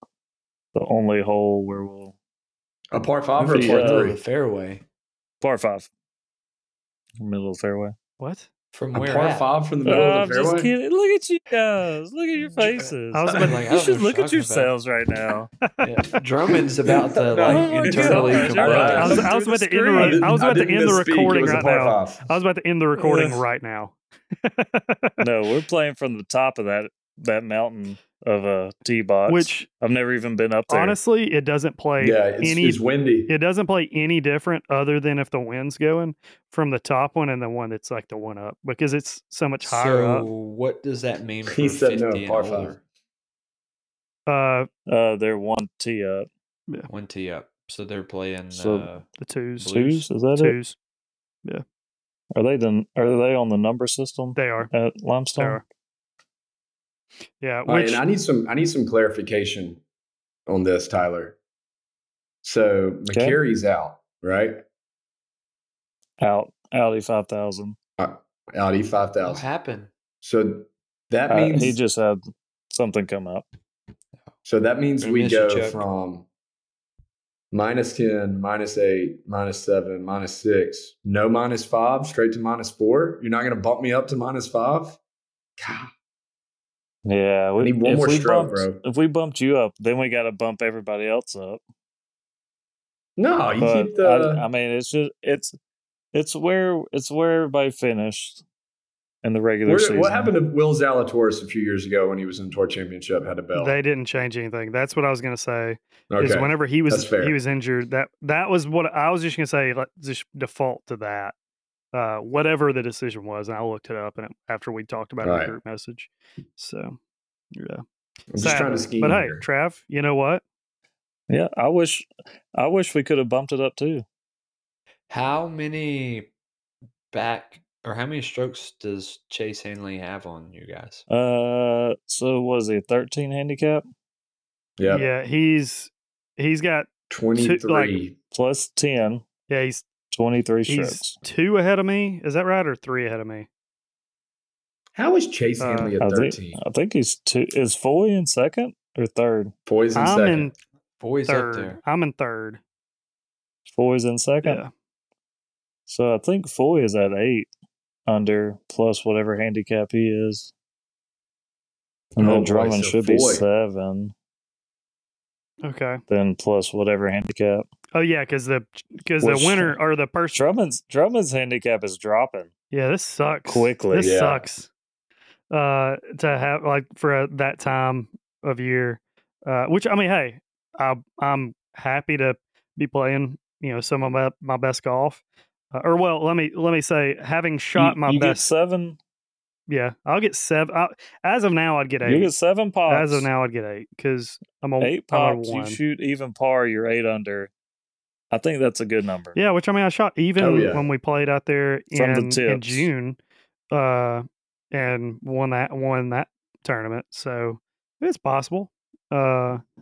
the only hole where we'll A par five or a Maybe, par uh, Middle of three? the fairway. par five. Middle of the fairway. What? From A where? par at? five from the middle Oh, of I'm the just fairway? kidding. Look at you guys. Look at your faces. I was about- Like, I you was should just look talking at about- yourselves right now. Yeah, Drummond's about to No, Oh my like internally gosh, you're right. I was- combust. I was Through about to end the re- the screen. I didn't- I was I about to didn't end the misspeak. It recording was a right par now. five. I was about to end the recording Ugh. right now. No, we're playing from the top of that that mountain of a tee box. Which I've never even been up there. honestly, it doesn't play yeah, it's, any it's windy. it doesn't play any different other than if the wind's going from the top one and the one that's like the one up because it's so much higher So what does that mean for He said 50 no, and par five. older? up. Uh uh, they're one tee up. One tee up. So they're playing. So- uh, the twos. Twos? Is that it? Twos. Are they the, Are they on the number system They are. at They Limestone? are. Yeah, All right, which and I need some I need some clarification on this, Tyler. So Okay. McCarry's out, right? Out Audi five thousand. Out E five what thousand. happened? So that Uh, means he just had something come up. so that means We we missed you, go Chuck. from minus ten, minus eight, minus seven, minus six, no minus five, straight to minus four. You're not gonna bump me up to minus five? God. Yeah, we, need one if more we stroke, bumped- bro. If we bumped you up, then we got to bump everybody else up. No, you But keep the I, I mean, it's just it's it's where it's where everybody finished in the regular Where- season. what happened to Will Zalatoris a few years ago when he was in the tour championship? Had a bell. they didn't change anything. That's what I was gonna say. Is okay. whenever he was That's fair. he was injured, that that was what I was just gonna say. Like, just default to that, uh, whatever the decision was. And I looked it up, and it, after we talked about it in the Right. group message, so yeah. I'm just Sad. trying to scheme. But hey, here. Trav, you know what? Yeah, I wish I wish we could have bumped it up too. How many back or how many strokes does Chase Hanley have on you guys? Uh, so was he thirteen handicap yeah, Yeah, he's he's got 23. plus 10, yeah he's 23 he's strokes? two ahead of me. Is that right or three ahead of me? How is Chase Uh, Hanley I at think 13? I think he's two. Is Foy in second or third? Poison I'm second. in Boys up third. there. I'm in third. Foy's in second. Yeah. So I think Foy is at eight under plus whatever handicap he is. And Oh, then boy, Drummond so should be Foy. seven, Okay. then plus whatever handicap. Oh yeah, because the because the Which- winner or the person. Drummond's Drummond's handicap is dropping Yeah, this sucks. quickly. This Yeah. sucks. Uh, to have like for uh, that time of year, uh, which I mean, hey, I, I'm happy to be playing. You know, some of my, my best golf, uh, or well, let me let me say, having shot You- my you get best. seven. yeah, I'll get seven. I, as of now, I'd get You eight. get seven pops. As of now, I'd get eight because I'm a eight I'm a pops. You one. shoot even par. You're eight under. I think that's a good number. Yeah, which I mean, I shot even Oh, yeah. when we played out there From the in, in tips. June, uh, and won that won that tournament. So it's possible. Uh,